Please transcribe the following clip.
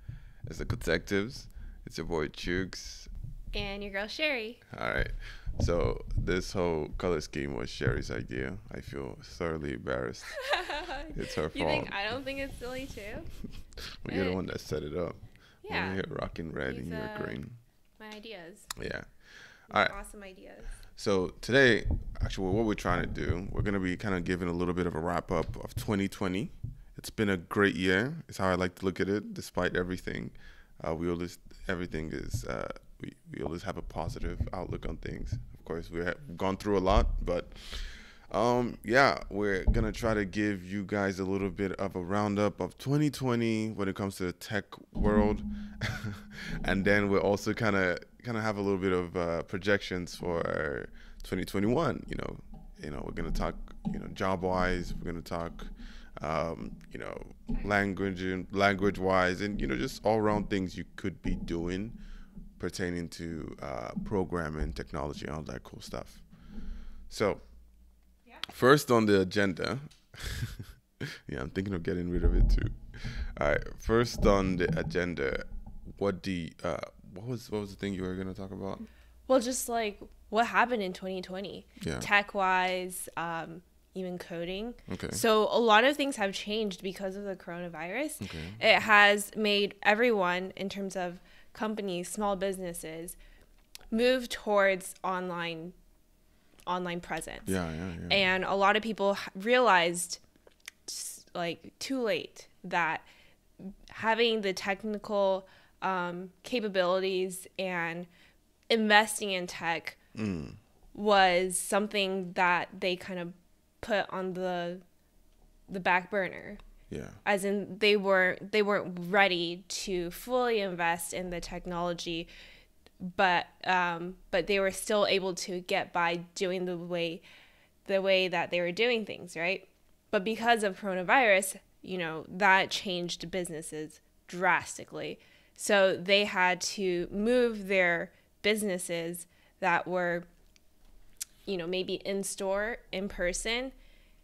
it's the Detectives. It's your boy Chooks. And your girl Sherry. All right. So this whole color scheme was Sherry's idea. I feel thoroughly embarrassed. it's her you fault. think I don't think it's silly too? well, you're the one that set it up. Yeah. Here rocking red He's, and you're uh, green. My ideas. Yeah. All right. Awesome ideas. So today, actually, what we're trying to do, we're gonna be kind of giving a little bit of a wrap up of 2020. It's been a great year. It's how I like to look at it, despite everything. Uh, we always everything is uh, we we always have a positive outlook on things. Of course, we have gone through a lot, but um, yeah, we're gonna try to give you guys a little bit of a roundup of 2020 when it comes to the tech world, and then we're also kind of kind of have a little bit of uh, projections for 2021. You know, you know, we're gonna talk, you know, job wise. We're gonna talk, um, you know, language and language wise, and you know, just all around things you could be doing pertaining to uh, programming, technology, all that cool stuff. So. First on the agenda, yeah, I'm thinking of getting rid of it too. All right, first on the agenda, what the uh, what was what was the thing you were gonna talk about? Well, just like what happened in 2020, Yeah. tech wise, um, even coding. Okay. So a lot of things have changed because of the coronavirus. Okay. It has made everyone, in terms of companies, small businesses, move towards online online presence. Yeah, yeah, yeah. and a lot of people realized like too late that having the technical um, capabilities and investing in tech Mm. was something that they kind of put on the the back burner. Yeah, as in they were they weren't ready to fully invest in the technology but um, but they were still able to get by doing the way the way that they were doing things right? But because of coronavirus you know that changed businesses drastically. So they had to move their businesses that were you know maybe in store in person